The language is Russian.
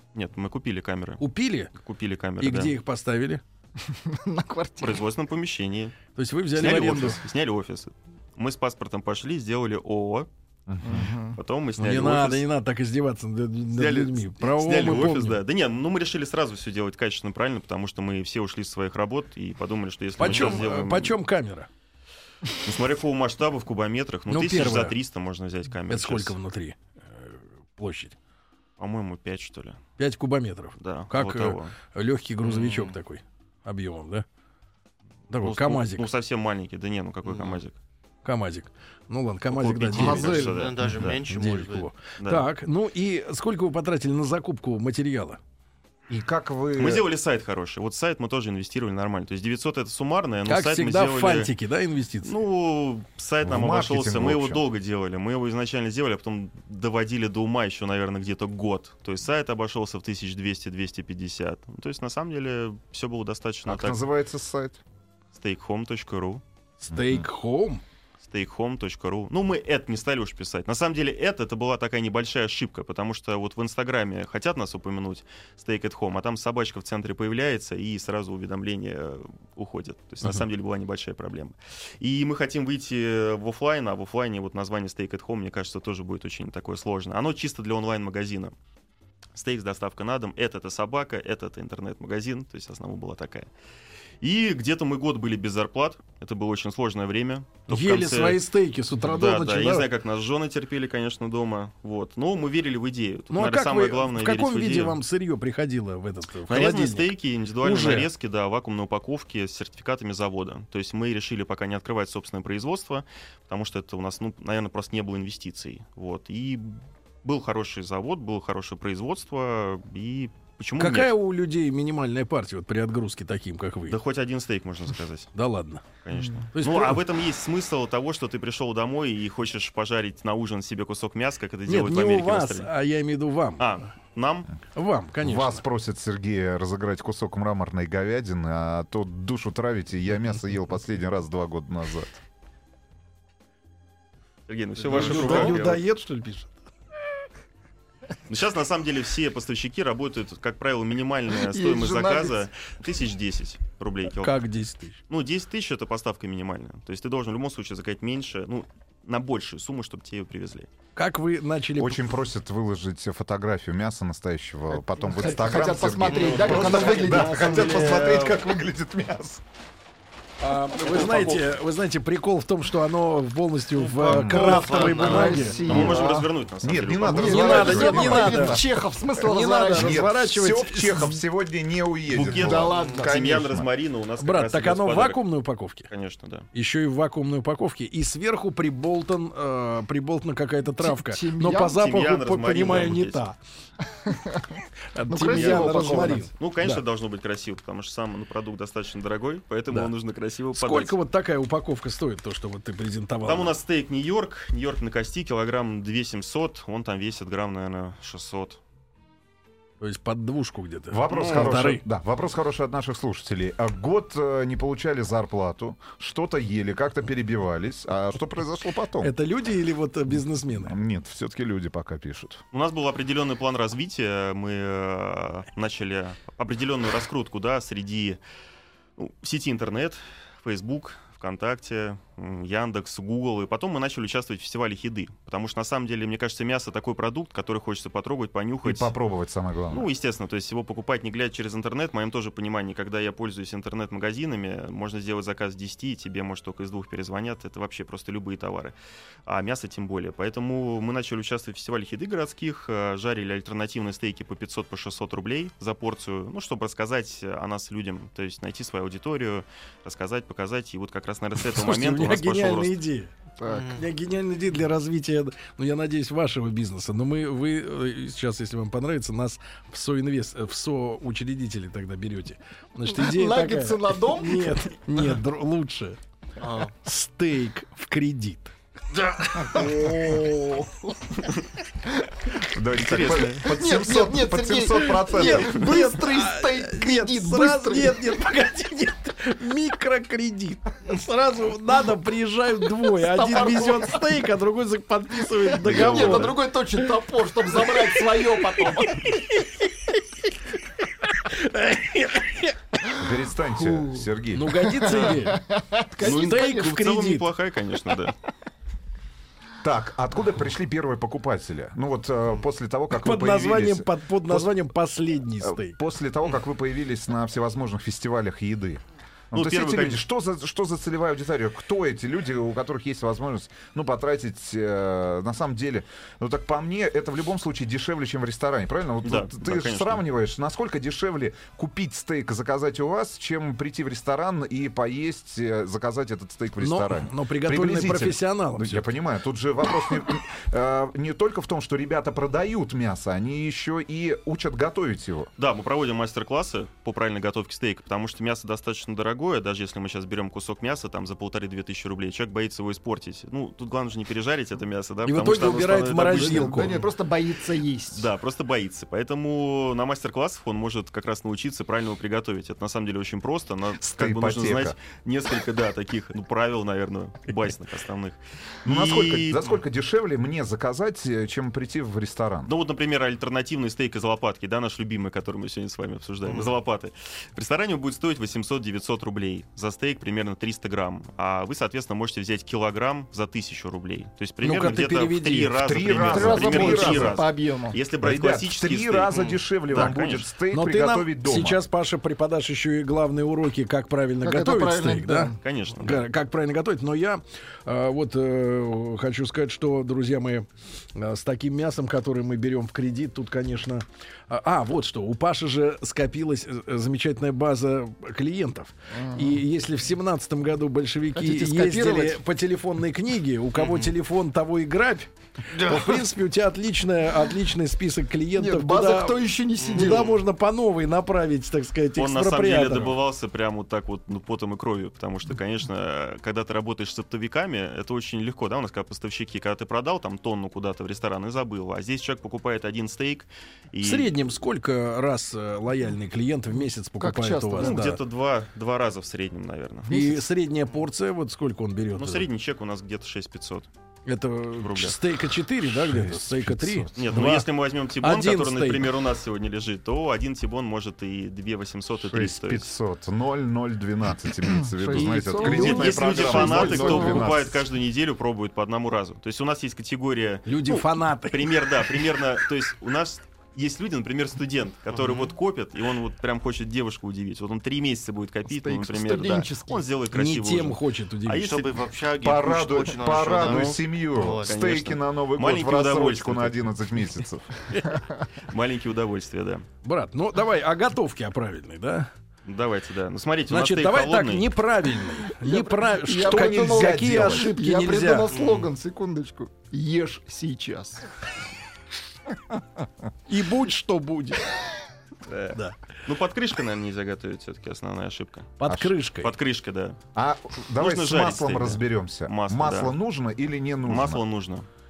Нет, мы купили камеры. Купили? Купили камеры, И да. где их поставили? На В квартиру. производственном помещении. То есть вы взяли в Сняли аренду? Ну, офис. Сняли офис. Мы с паспортом пошли, сделали ООО. Потом мы Ну, сняли не офис. надо, не надо так издеваться над, над Сняли- людьми. Про ООО Сняли мы офис, помним. да. Да не, ну мы решили сразу все делать качественно, правильно, потому что мы все ушли с своих работ и подумали, что если мы Почем, сейчас сделаем... э, почем камера? Ну, смотря какого масштаба в кубометрах, ну, Ну, тысяч первое. за 300 можно взять камеру. Это сколько сейчас. внутри э, площадь? По-моему, 5, что ли. 5 кубометров. Да, Как около э, того. легкий грузовичок такой объемом, да? Такой Ну, с- КАМАЗик. Ну, совсем маленький. Да не, ну какой КамАЗик? КАМАЗик. Ну ладно, КАМАЗик, да, Около 9, пяти, Мазель, кажется, да. Ну, Даже Да, меньше, 9 может быть. кубов. да. Так, ну и сколько вы потратили на закупку материала? И как вы... Э. Мы сделали сайт хороший. Вот сайт мы тоже инвестировали нормально. То есть 900 это суммарное, но как сайт всегда, Ну, мы сделали... в фантике, да, инвестиции? Ну, сайт нам В маркетинг, обошелся. в Мы его общем. долго делали. Мы его изначально сделали, а потом доводили до ума еще, наверное, где-то год. То есть сайт обошелся в 1200-250. Ну, То есть, на самом деле, все было достаточно Как так. называется сайт? Steakhome.ru Стейк Home. steakhome.ru. Ну, мы это не стали уж писать. На самом деле, это, это была такая небольшая ошибка, потому что вот в Инстаграме хотят нас упомянуть, steak at home, а там собачка в центре появляется, и сразу уведомления э, уходят. То есть, на самом деле, была небольшая проблема. И мы хотим выйти в офлайн, а в офлайне вот название steak at home, мне кажется, тоже будет очень такое сложное. Оно чисто для онлайн-магазина. Стейк с доставкой на дом, это-то собака, это-то интернет-магазин, то есть основа была такая. И где-то мы год были без зарплат, это было очень сложное время. То Ну, в Ели конце- свои стейки с утра да, до ночи. да, я да? не знаю, как нас жены терпели, конечно, дома. Вот. Но мы верили в идею. Тут, Ну а наверное, как самое вы, главное в каком верить в виде идею. Ну, вам сырье приходило в этот в Нарезанные холодильник? стейки, индивидуальные Уже. нарезки, да, вакуумные упаковки с сертификатами завода. То есть мы решили пока не открывать собственное производство, потому что это у нас, ну, наверное, просто не было инвестиций. Вот. И был хороший завод, было хорошее производство, и почему Какая нет? у людей минимальная партия вот при отгрузке таким, как вы? Да Да, хоть один стейк, можно сказать, ладно. конечно. То есть ну, про- а в этом есть смысл того, что ты пришел домой и хочешь пожарить на ужин себе кусок мяса, как это Нет, делают в не у Америке. в вас, Австралии. а я имею в виду вам. А, нам? Вам, конечно. Вас просят, Сергей, разыграть кусок мраморной говядины, а то душу травите. Я мясо ел последний раз два года назад. Сергей, ну все в ваших Люда- руках. Людоед, что ли, пишет? Сейчас, на самом деле, все поставщики работают, как правило, минимальная стоимость жена заказа 1010 рублей килограмм. Как 10 тысяч? Ну, 10 тысяч — это поставка минимальная. То есть ты должен в любом случае заказать меньше. Ну, на большую сумму, чтобы тебе ее привезли. Как вы начали... Очень просят выложить фотографию мяса настоящего, потом в Инстаграм. Хотят Сергей. посмотреть, да, как она выглядит. Да, на самом хотят Э, деле. посмотреть, как выглядит мясо. А, Вы знаете, вы знаете, прикол в том, что оно полностью в э, Упаковано крафтовой на бумаге. Ну, Россию. Но мы можем А. развернуть, на самом Нет, деле, не упаковку. надо Не надо, Всё нет, разворачивать. не равно поедем надо. в Чехов, смысл Не надо. разворачивать. разворачивать. Все в Чехов сегодня не уедет. Букет Да ладно. тимьян, Конечно. розмарина у нас как Брат, раз так идет оно в подарок. вакуумной упаковке? Конечно, да. Еще и в вакуумной упаковке. И сверху приболтан, э, приболтана какая-то травка. тимьян? Но по запаху, Тимьян, по- розмарин понимаю, должен не быть. та. Ну, Тимьян, красиво розмарин. упаковано. Ну, конечно, Да. должно быть красиво, потому что сам ну, продукт достаточно дорогой, поэтому Да. его нужно красиво подать. Сколько вот такая упаковка стоит, то, что вот ты презентовал? Там у нас стейк Нью-Йорк, Нью-Йорк на кости, килограмм 2700, он там весит грамм, наверное, 600. То есть под двушку где-то. Вопрос, Ну, хороший, полторы. да, вопрос хороший от наших слушателей. А Год э, не получали зарплату, что-то ели, как-то перебивались. А что произошло потом? Это люди или вот э, бизнесмены? Нет, все-таки люди пока пишут. У нас был определенный план развития. Мы э, начали определенную раскрутку, да, среди ну, сети интернет, Facebook, ВКонтакте, м, Яндекс, Google. И потом мы начали участвовать в фестивале еды. Потому что на самом деле, мне кажется, мясо такой продукт, который хочется потрогать, И понюхать. попробовать самое главное. Ну, естественно, то есть его покупать не глядя через интернет. В моем тоже понимании, когда я пользуюсь интернет-магазинами, можно сделать заказ с 10, и тебе, может, только из двух перезвонят. Это вообще просто любые товары. А мясо тем более. Поэтому мы начали участвовать в фестивале еды городских, э, жарили альтернативные стейки по 500, по 600 рублей за порцию, ну, чтобы рассказать э, о нас людям, то есть найти свою аудиторию, рассказать, показать. И вот как раз, наверное, с этого Слушайте, у момента у меня нас пошел гениальная рост. идея. Так. У меня гениальная идея для развития, ну, я надеюсь, вашего бизнеса. Но мы, вы э, сейчас, если вам понравится, нас в соинвест, э, в соучредители тогда берете. Значит, идея Наггетсы такая. на дом? Нет, нет, др- лучше. А, Стейк в кредит. Давайте так, под- под Нет, 700 нет, нет, под Сергей, 700 процентов. Нет, быстрый стейк кредит, сразу- быстрый. А, нет, нет, погоди, нет. Микрокредит. Сразу надо, приезжают двое. Один топорком. везет стейк, а другой за- подписывает договор. Нет, а другой точит топор, чтобы забрать свое потом. Перестаньте, Сергей. Ну, годится идея. Конечно, Стейк в Ну, В целом кредит. неплохая, конечно, да. Так, откуда пришли первые покупатели? Ну вот э, после того, как Под вы появились... названием, под, под названием «Последний э, стейк». После того, как вы появились на всевозможных фестивалях еды. Ну, Ну, то есть первый, эти люди, конечно. что за, что за целевая аудитория? Кто эти люди, у которых есть возможность ну, потратить, э, на самом деле, ну так по мне, это в любом случае дешевле, чем в ресторане, правильно? Вот, Да, вот да, ты же конечно. сравниваешь, насколько дешевле купить стейк и заказать у вас, чем прийти в ресторан и поесть, э, заказать этот стейк в ресторане. но приготовленный Приблизительно. профессионалом Ну, Я всё-таки. понимаю, тут же вопрос не, э, не только в том, что ребята продают мясо, они еще и учат готовить его. Да, мы проводим мастер-классы по правильной готовке стейка, потому что мясо достаточно дорогое, даже если мы сейчас берем кусок мяса там за полторы-две тысячи рублей, человек боится его испортить. Ну, тут главное же не пережарить это мясо, да? И в потому итоге что оно убирает в становится морозилку. обычным. Да нет, просто боится есть. Да, просто боится. Поэтому на мастер-классах он может как раз научиться правильно его приготовить. Это на самом деле очень просто. но как бы нужно Стейпотека. знать несколько, да, таких ну, правил, наверное, базисных основных. Ну, И- насколько, за сколько дешевле мне заказать, э, чем прийти в ресторан? Ну вот, например, альтернативный стейк из лопатки, да, наш любимый, который мы сегодня с вами обсуждаем, из лопаты. В ресторане он будет стоить 800-900 рублей. За стейк примерно 300 грамм. А вы, соответственно, можете взять килограмм за 1000 рублей. То есть примерно Ну-ка ты где-то в переведи. три В раза. три примерно, Три раза примерно в три больше раза. по объему. Если брать Ребят, в классический три стейк, раза м, дешевле да, вам будет конечно. стейк Но ты нам приготовить дома. сейчас, Паша, преподашь еще и главные уроки, как правильно Как это готовить правильно, стейк, да. да? Конечно. да. Га- Как правильно готовить. Но я э, вот э, хочу сказать, что, друзья мои, э, с таким мясом, которое мы берем в кредит, тут, конечно... А, а, вот что, у Паши же скопилась э, э, замечательная база клиентов. И если в семнадцатом году большевики Хотите ездили скопировать? по телефонной книге, у кого телефон, того и грабь, то, в принципе, у тебя отличная, отличный список клиентов. Нет, база куда- Ну, кто еще не сидел. Туда можно по новой направить, так сказать, Он на самом деле экспроприаторов. добывался прям вот так вот ну, потом и кровью, потому что, конечно, когда ты работаешь с оптовиками, это очень легко, да, у нас как поставщики, когда ты продал там тонну куда-то в ресторан и забыл, а здесь человек покупает один стейк и В среднем сколько раз э, лояльный клиент в месяц покупает часто, у вас? ну, да? где-то два, два раза в среднем, Ну, наверное. И средняя порция, вот сколько он берет? Ну, средний чек у нас где-то 6500. Это рублях. стейка 4, да, где-то? Стейка 3. Нет, ну Два. если мы возьмем Тибон, Один который, стейк. например, у нас сегодня лежит, то один Тибон может и 2 800 и 3 стоить. 6500. 0012 имеется в виду. Знаете, Шесть Ну, пятьсот. это кредитная Есть люди программа. фанаты, кто 0012. покупает каждую неделю, пробует по одному разу. То есть у нас есть категория... ну, Люди-фанаты. Пример, да, примерно, то есть у нас есть люди, например, студент, который вот копит, и он вот прям хочет девушку удивить. Вот он три месяца будет копить, ну, Стейк например, да. студенческий. Он сделает Не красивую. тем хочет удивить. А если- Чтобы в общаге Порадуй, очень хорошо, порадуй да. семью. Вот, Стейки конечно. на Новый Маленькие год в рассрочку удовольствия. на 11 месяцев. Маленькие удовольствия, да. Брат, ну давай о готовке о правильной, да? Давайте, да. Ну, смотрите, у нас Значит, стейк давай холодный. так, неправильный. Неправильный. я Что придумал, нельзя Какие делать. ошибки Я нельзя? придумал слоган, секундочку. Ешь сейчас. И будь что будет. Да. Да. Ну, под крышкой, наверное, нельзя готовить, все-таки основная ошибка. Под Аж- крышкой. Под крышкой, да. А давай Нужно с жарить маслом стейк, да. разберемся. Масло, да. нужно или не нужно? Масло нужно.